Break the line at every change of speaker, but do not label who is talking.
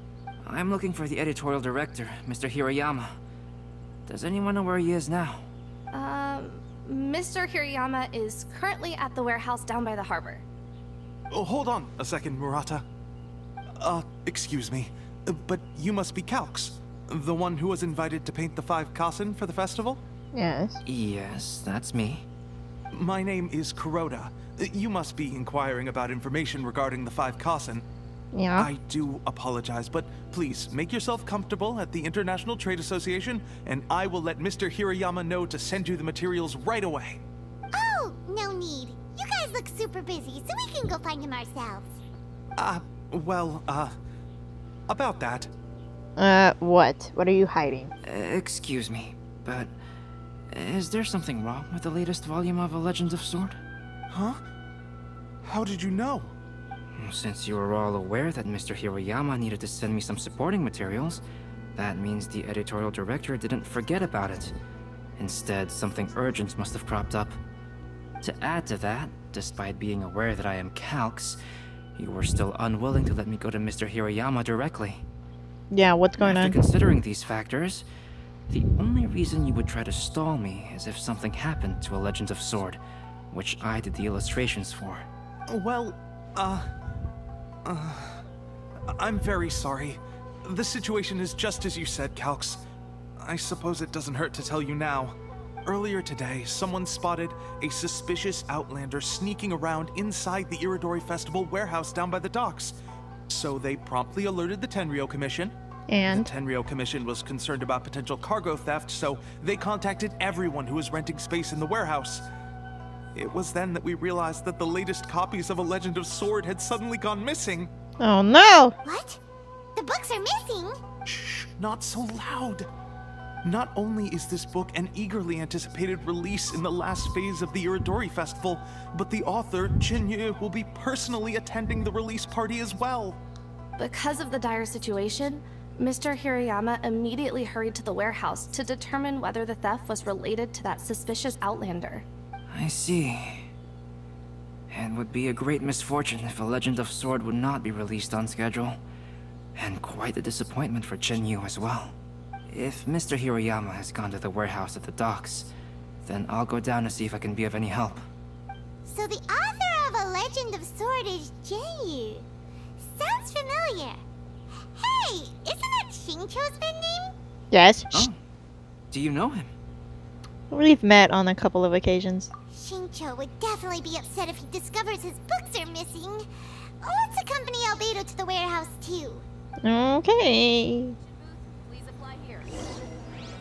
I'm looking for the editorial director, Mr. Hirayama. Does anyone know where he is now?
Um, Mr. Hirayama is currently at the warehouse down by the harbor.
Oh, hold on a second, Murata. Uh, excuse me, but you must be Calx, the one who was invited to paint the five Kasen for the festival?
Yes.
Yes, that's me.
My name is Kuroda. You must be inquiring about information regarding the five Kasen.
Yeah.
I do apologize, but please make yourself comfortable at the International Trade Association, and I will let Mr. Hirayama know to send you the materials right away.
Oh, no need. You guys look super busy, so we can go find him ourselves.
Uh, well, uh, about that.
Uh, what? What are you hiding?
Uh, excuse me, but is there something wrong with the latest volume of A Legend of Sword?
Huh? How did you know?
Since you were all aware that Mr. Hirayama needed to send me some supporting materials, that means the editorial director didn't forget about it. Instead, something urgent must have cropped up. To add to that, despite being aware that I am Calx, you were still unwilling to let me go to Mr. Hirayama directly.
Yeah, what's going
After
on?
considering these factors, the only reason you would try to stall me is if something happened to A Legend of Sword, which I did the illustrations for.
Well, uh, uh, I'm very sorry. The situation is just as you said, Calx. I suppose it doesn't hurt to tell you now. Earlier today, someone spotted a suspicious outlander sneaking around inside the Irodori Festival warehouse down by the docks. So they promptly alerted the Tenryo Commission.
And?
The Tenryo Commission was concerned about potential cargo theft, so they contacted everyone who was renting space in the warehouse. It was then that we realized that the latest copies of A Legend of Sword had suddenly gone missing.
Oh no!
What? The books are missing?
Shh, not so loud. Not only is this book an eagerly anticipated release in the last phase of the Irodori Festival, but the author, Jin Yu, will be personally attending the release party as well.
Because of the dire situation, Mr. Hirayama immediately hurried to the warehouse to determine whether the theft was related to that suspicious outlander.
I see. It would be a great misfortune if A Legend of Sword would not be released on schedule. And quite a disappointment for Chenyu as well. If Mr. Hiroyama has gone to the warehouse at the docks, then I'll go down to see if I can be of any help.
So the author of A Legend of Sword is Jinyu. Sounds familiar. Hey, isn't that Xingqiu's pen name?
Yes.
Oh, do you know him?
We've met on a couple of occasions.
Xingqiu would definitely be upset if he discovers his books are missing. Let's accompany Albedo to the warehouse too.
Okay.